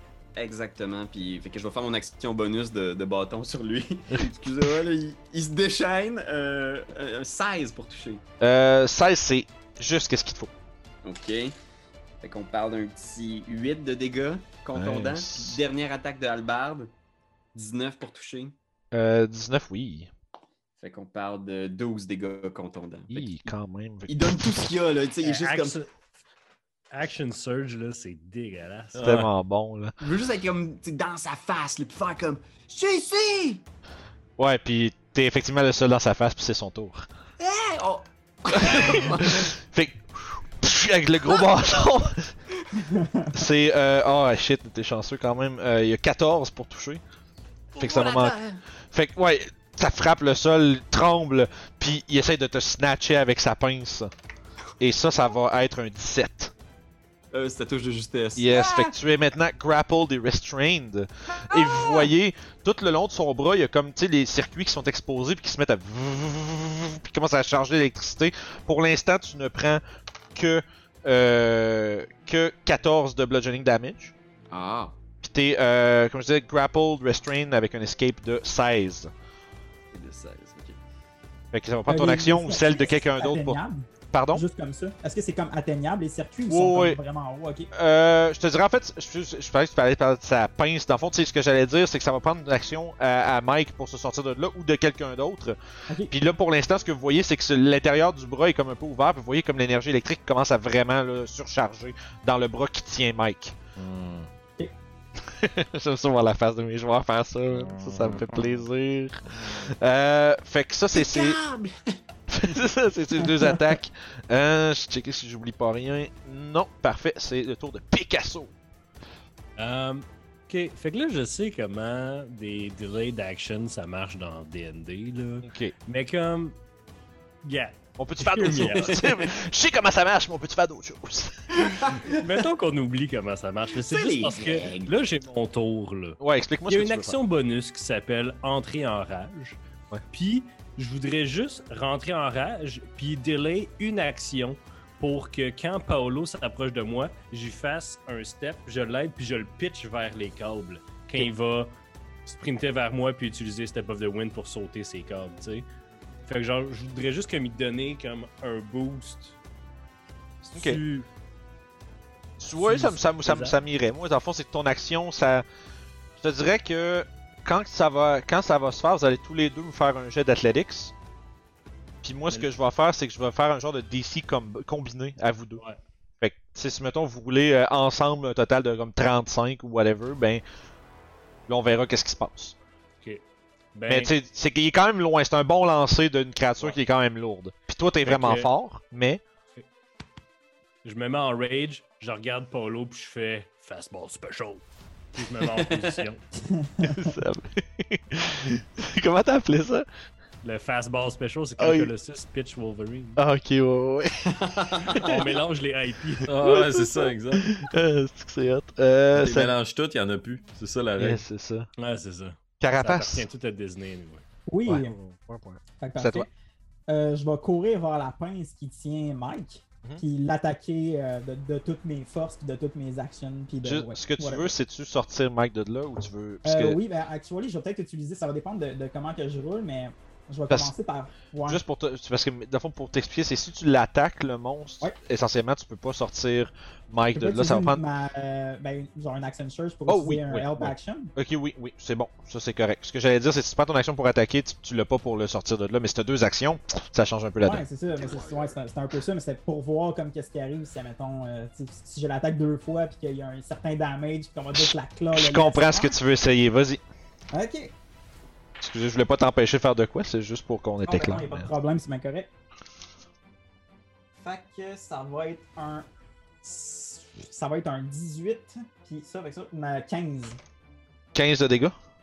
Exactement, puis fait que je vais faire mon action bonus de, de bâton sur lui. Excusez-moi, là, il, il se déchaîne. Euh, euh, 16 pour toucher. Euh, 16, c'est juste qu'est-ce qu'il te faut. Ok. Fait qu'on parle d'un petit 8 de dégâts contondants. Nice. Puis Dernière attaque de halbarde. 19 pour toucher. Euh, 19, oui. Fait qu'on parle de 12 dégâts contondants. Fait Hi, qu'il- quand même. il donne tout ce qu'il a, là. tu sais, Il est juste comme. Action- Action Surge, là, c'est dégueulasse. C'est tellement bon, là. Il veut juste être comme tu sais, dans sa face, là, puis faire comme Je suis ici! Ouais, puis t'es effectivement le seul dans sa face, puis c'est son tour. Hey! Oh! Fait que, pff, avec le gros bâton. c'est. Euh, oh shit, t'es chanceux quand même. Euh, Il y a 14 pour toucher. Fait que ça va manquer. Fait que, ouais, ça frappe le sol, tremble, puis il essaie de te snatcher avec sa pince. Et ça, ça va être un 17. Euh, c'est ta touche de justesse. Yes, fait que tu es maintenant grappled et restrained. Et vous voyez, tout le long de son bras, il y a comme, tu sais, les circuits qui sont exposés puis qui se mettent à... puis commencent à charger l'électricité. Pour l'instant, tu ne prends que... euh, que 14 de bludgeoning damage. Ah! Puis t'es, euh, comme je disais, grappled, restrained avec un escape de 16. C'est de 16, ok. Fait que ça va prendre Euh, ton action ou celle de quelqu'un d'autre pour... Atteignable, Pardon? Juste comme ça. Est-ce que c'est comme atteignable? Les circuits, ils Ouais, sont comme ouais. vraiment hauts, ok. Euh, je te dirais en fait, je, je, je parlais, tu parlais- tu parlais de sa pince. Dans le fond, tu sais, ce que j'allais dire, c'est que ça va prendre une action euh, à, à Mike pour se sortir de là ou de quelqu'un d'autre. Ok. Puis là, pour l'instant, ce que vous voyez, c'est que ce- l'intérieur du bras est comme un peu ouvert. Puis vous voyez comme l'énergie électrique commence à vraiment là, surcharger dans le bras qui tient Mike. Hmm. J'aime ça voir la face de mes joueurs faire ça. Ça, ça me fait plaisir. Euh, fait que ça, c'est. c'est- Câble! c'est ses deux attaques. Euh, je checker si j'oublie pas rien. Non, parfait. C'est le tour de Picasso. Euh, ok, fait que là, je sais comment des delayed actions, ça marche dans D&D, là. Ok. Mais comme... Yeah. On peut-tu faire d'autres Yeah. choses? Je sais comment ça marche, mais on peut-tu faire d'autres choses? Mettons qu'on oublie comment ça marche. mais C'est C'est juste les parce que règles. là, j'ai mon tour, là. Ouais, explique-moi Il y ce a que une tu veux action bonus qui s'appelle Entrer en rage. Ouais. Puis, je voudrais juste rentrer en rage, puis delay une action pour que quand Paolo s'approche de moi, j'y fasse un step, je l'aide, puis je le pitch vers les câbles. Quand il va sprinter vers moi, puis utiliser Step of the Wind pour sauter ses câbles, tu sais. Fait que genre, je voudrais juste comme il donner comme un boost. Ok. Tu- faire. Ouais, ça, me- ça, me- ça, me- ça m'irait. Moi, dans le fond, c'est que ton action, ça. Je te dirais que quand ça va, quand ça va se faire, vous allez tous les deux me faire un jet d'athletics. Puis moi, ce que je vais faire, c'est que je vais faire un genre de DC com- combiné à vous deux. Ouais. Fait que, tu sais, si mettons, vous voulez euh, ensemble un total de comme 35 ou whatever, ben. Là, on verra qu'est-ce qui se passe. ben, Mais tu sais, c'est qu'il est quand même loin. C'est un bon lancer d'une créature Ouais. qui est quand même lourde. Puis toi, t'es vraiment que- fort, mais. Je me mets en rage, je regarde Polo puis je fais fastball special. Puis je me mets en position. Ça- Comment t'as appelé ça? Le fastball special, c'est comme Ah, il- Colossus pitch Wolverine. Ah, ok, ouais, ouais. On mélange les IP. Ah ouais, c'est ça, exact. Euh, c'est que c'est hot. Euh, Ils ça- mélangent tout, il y en a plus. C'est ça la Ouais, règle. c'est ça. Ouais, c'est ça. Carapace. Ça appartient tout à Disney. anyway. Oui, Ouais. fait que C'est à parfait. toi. Euh, je vais courir vers la pince qui tient Mike, Mhm. puis l'attaquer euh, de, de toutes mes forces, puis de toutes mes actions. Puis de, Juste, ouais, ce que tu whatever. veux, c'est-tu sortir Mike de là ou tu veux. Parce Euh, que- Oui, ben, actually, je vais peut-être utiliser, ça va dépendre de, de comment que je roule, mais je vais Parce- commencer par. Ouais. Juste pour te- Parce que, dans le fond, pour t'expliquer, c'est si tu l'attaques, le monstre, Ouais. essentiellement, tu peux pas sortir Mike Je de peux là. Ça va utiliser prendre. ma, euh, ben, genre un action search pour Oh, utiliser oui, un oui, help oui. action. Ok, oui, oui, c'est bon. Ça, c'est correct. Ce que j'allais dire, c'est que si tu prends ton action pour attaquer, tu, tu l'as pas pour le sortir de là. Mais si t'as deux actions, ça change un peu la donne. Ouais, c'est ça, mais c'est ouais, c'est- c'est un peu ça, mais c'est pour voir comme qu'est-ce qui arrive si, mettons, si je l'attaque deux fois puis qu'il y a un certain damage, puis qu'on va dire que la claw. Je comprends ce que tu veux essayer. Vas-y. Ok, Excusez, je voulais pas t'empêcher de faire de quoi, c'est juste pour qu'on était non, clair. il n'y a pas de problème, c'est bien correct. Fait que ça va être un. Ça va être un 18, puis ça, avec ça, ma 15. 15 de dégâts.